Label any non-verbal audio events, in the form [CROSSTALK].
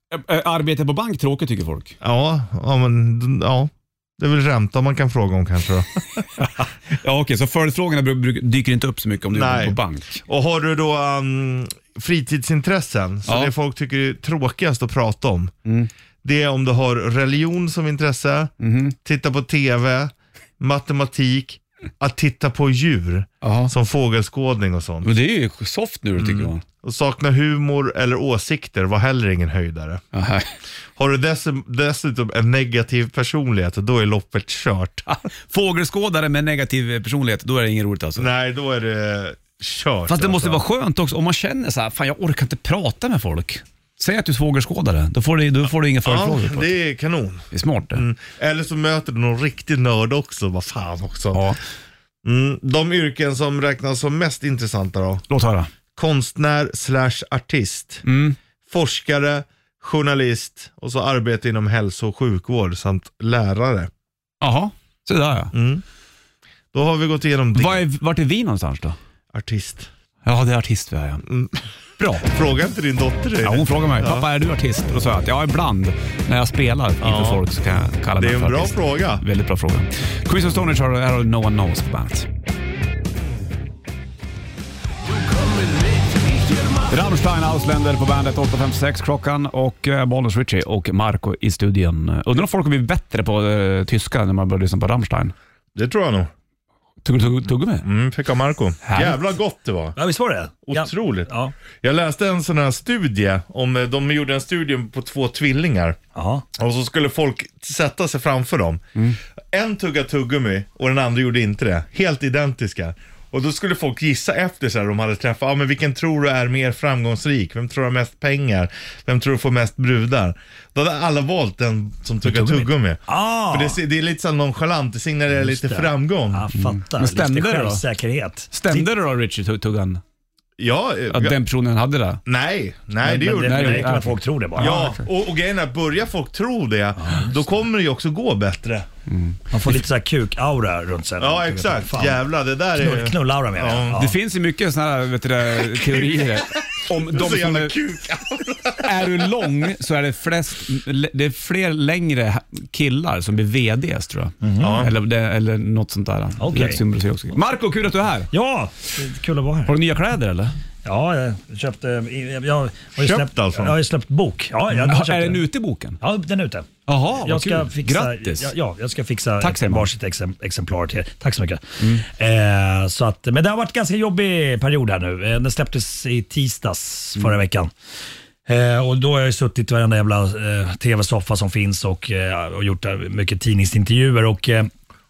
Ä- ä, Arbete på bank tråkigt tycker folk. Ja, ja men ja. Det är väl ränta man kan fråga [LAUGHS] om kanske då. Ja, okej, så följdfrågorna bru- bru- dyker inte upp så mycket om du är Nej. på bank. Och har du då um, fritidsintressen, så Ja. Mm. det folk tycker är tråkigast att prata om, det är om du har religion som intresse, Mhm. titta på TV, matematik, att titta på djur, Ja. som fågelskådning och sånt. Men det är ju soft nu tycker jag. Och sakna humor eller åsikter var heller ingen höjdare. Aha. Har du dess- dessutom en negativ personlighet, då är loppet kört. [LAUGHS] Fågelskådare med negativ eh, personlighet, då är det inget roligt alltså. Nej, då är det kört. Fast det måste alltså. vara skönt också om man känner så här, fan jag orkar inte prata med folk. Säg att du är fågelskådare, då får du, då får du inga följdfrågor. Ja, på det... det är kanon. det är smart det. Mm. Eller så möter du någon riktig nörd också. Vad fan också. Ja. Mm. De yrken som räknas som mest intressanta då? Låt höra. Konstnär slash artist. Mm. Forskare, journalist och så arbete inom hälso och sjukvård samt lärare. Jaha, så där ja. Då har vi gått igenom det. Var är, vart är vi någonstans då? Mm. Artist. Ja, det är artist vi är ja. [LAUGHS] Bra. Fråga inte din dotter dig. Ja, hon frågade mig, pappa är du artist? Och då sa jag att ja, ibland när jag spelar inför folk så kan jag kalla det mig är för en bra artist. fråga. Väldigt bra fråga. Chris of Stone Age har här har No One Knows på bandet. Rammstein Ausländer på bandet 8.56 klockan och eh, Bollnäs Ritchie och Marco i studion. Undrar om folk har blivit bättre på eh, tyska när man börjar lyssna på Rammstein? Det tror jag nog. Tugga tugg, tugg med? Mm, fick av Marco. Härligt. Jävla gott det var. Ja, visst var det? Otroligt. Ja. Jag läste en sån här studie, om, eh, de gjorde en studie på två tvillingar. Ja. Och så skulle folk sätta sig framför dem. Mm. En tuggade tuggummi och den andra gjorde inte det. Helt identiska. Och då skulle folk gissa efter så här, de hade träffat, ja ah, men vilken tror du är mer framgångsrik? Vem tror du har mest pengar? Vem tror du får mest brudar? Då hade alla valt den som tuggar tuggummi. Ah. För det, ser- det är lite så här nonchalant, det signalerar lite det. framgång. Jag fattar. Men stämde Lite det då? självsäkerhet. Stämde det då Richie tugg- tuggan? Ja, eh, Att ja, den personen hade det? nej, nej det men gjorde det nej, räcker med ja. att folk tror det bara. Ja, och, och grejen är, börjar folk tro det, då kommer det ju också gå bättre. Man får lite så här kuk-aura runt sig. Ja, exakt. Fan. Jävlar, det där är... Knull- Knull-aura menar jag. Ja. Ja. Det finns ju mycket sådana här vet du, det, [LAUGHS] teorier om de De [LAUGHS] så som jävla är kuk. Är du lång så är det, flest, det är fler längre killar som blir VDs tror jag. Eller, det, eller något sånt där. Okej. Lätt symboliserar också. Marco, kul att du är här. Ja, kul att vara här. Har du nya kläder eller? Ja, jag köpte... Jag, jag har ju Köpt släppt, alltså? Jag har ju släppt bok. Ja, jag, jag köpte Mm. är den. den ute i boken? Ja, den är ute. Jaha, vad jag ska kul. fixa, Grattis. Ja, ja, jag ska fixa Tack, Selma. varsitt exem, exemplar till er. Tack så mycket. Mm. Eh, så att, men det har varit en ganska jobbig period här nu. Eh, den släpptes i tisdags Mm. förra veckan. Eh, och Då har jag ju suttit i varenda jävla eh, tv-soffa som finns och, eh, och gjort eh, mycket tidningsintervjuer. Och, eh,